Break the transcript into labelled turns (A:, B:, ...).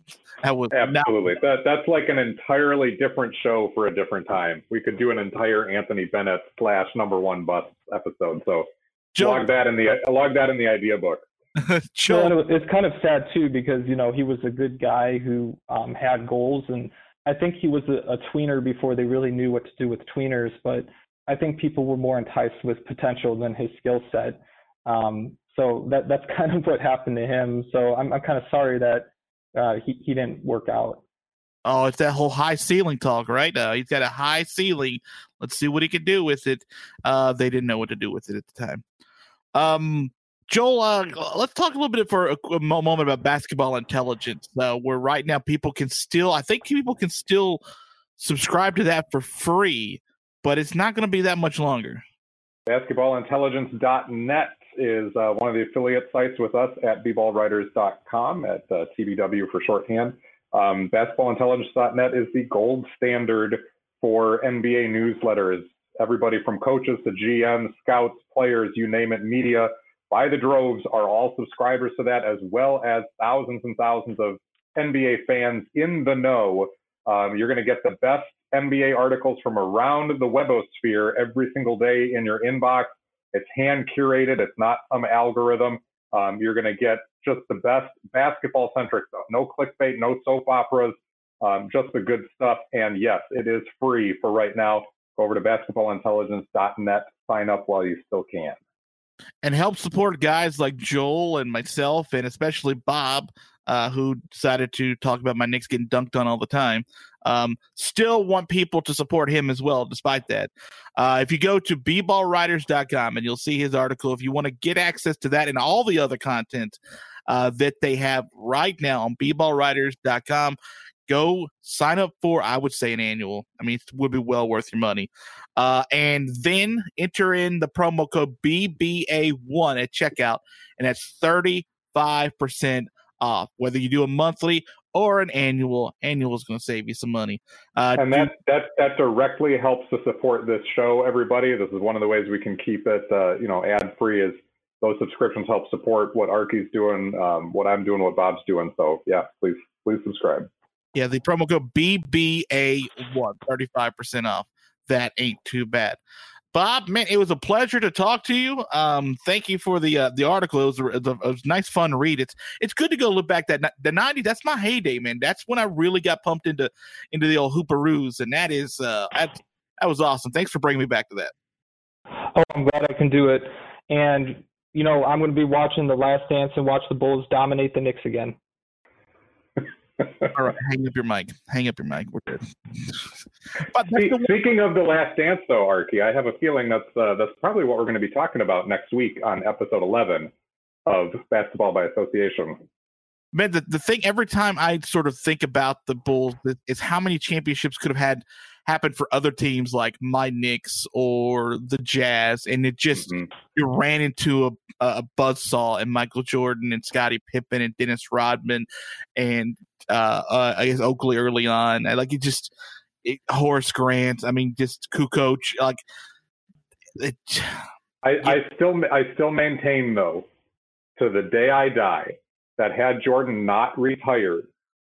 A: that was
B: absolutely that that's like an entirely different show for a different time. We could do an entire Anthony Bennett slash number one bus episode. So Joe, log that in the log that in the idea book.
C: Joe, it's kind of sad too because you know he was a good guy who um, had goals and I think he was a, a tweener before they really knew what to do with tweeners, but I think people were more enticed with potential than his skill set. Um, so that that's kind of what happened to him. So I'm I'm kind of sorry that uh, he he didn't work out.
A: Oh, it's that whole high ceiling talk, right? Uh, he's got a high ceiling. Let's see what he can do with it. Uh, they didn't know what to do with it at the time. Um, Joel, uh, let's talk a little bit for a, a moment about basketball intelligence. Uh, where right now people can still, I think people can still subscribe to that for free, but it's not going to be that much longer.
B: Basketballintelligence.net is uh, one of the affiliate sites with us at bballwriters.com at uh, TBW for shorthand. Um, basketballintelligence.net is the gold standard for NBA newsletters. Everybody from coaches to GMs, scouts, players, you name it, media by the droves are all subscribers to that, as well as thousands and thousands of NBA fans in the know. Um, you're going to get the best NBA articles from around the webosphere every single day in your inbox. It's hand curated. It's not some algorithm. Um, you're going to get just the best basketball centric stuff. No clickbait, no soap operas, um, just the good stuff. And yes, it is free for right now. Go over to basketballintelligence.net, sign up while you still can
A: and help support guys like Joel and myself, and especially Bob, uh, who decided to talk about my Knicks getting dunked on all the time. Um, still want people to support him as well, despite that. Uh, if you go to bballwriters.com and you'll see his article, if you want to get access to that and all the other content uh, that they have right now on bballwriters.com, go sign up for i would say an annual. I mean it would be well worth your money. Uh, and then enter in the promo code BBA1 at checkout and that's 35% off whether you do a monthly or an annual. Annual is going to save you some money.
B: Uh, and that, that that directly helps to support this show everybody. This is one of the ways we can keep it uh, you know ad free is those subscriptions help support what arky's doing um, what i'm doing what bob's doing. So yeah please please subscribe
A: yeah, the promo code BBA1, 35% off. That ain't too bad. Bob, man, it was a pleasure to talk to you. Um, thank you for the uh, the article. It was, a, it was a nice, fun read. It's it's good to go look back that the '90s. That's my heyday, man. That's when I really got pumped into into the old hooperoos, and that is uh, that, that was awesome. Thanks for bringing me back to that.
C: Oh, I'm glad I can do it. And you know, I'm going to be watching The Last Dance and watch the Bulls dominate the Knicks again.
A: All right, hang up your mic. Hang up your mic. We're good.
B: but Speaking of the Last Dance, though, Arky, I have a feeling that's uh, that's probably what we're going to be talking about next week on episode eleven of Basketball by Association.
A: Man, the, the thing every time I sort of think about the Bulls is how many championships could have had happened for other teams like my Knicks or the Jazz, and it just mm-hmm. you ran into a, a buzzsaw and Michael Jordan and Scottie Pippen and Dennis Rodman and uh, uh, I guess Oakley early on. Like it just it, Horace Grant. I mean, just Kukoc. Like
B: it. I, I still I still maintain though, to the day I die, that had Jordan not retired,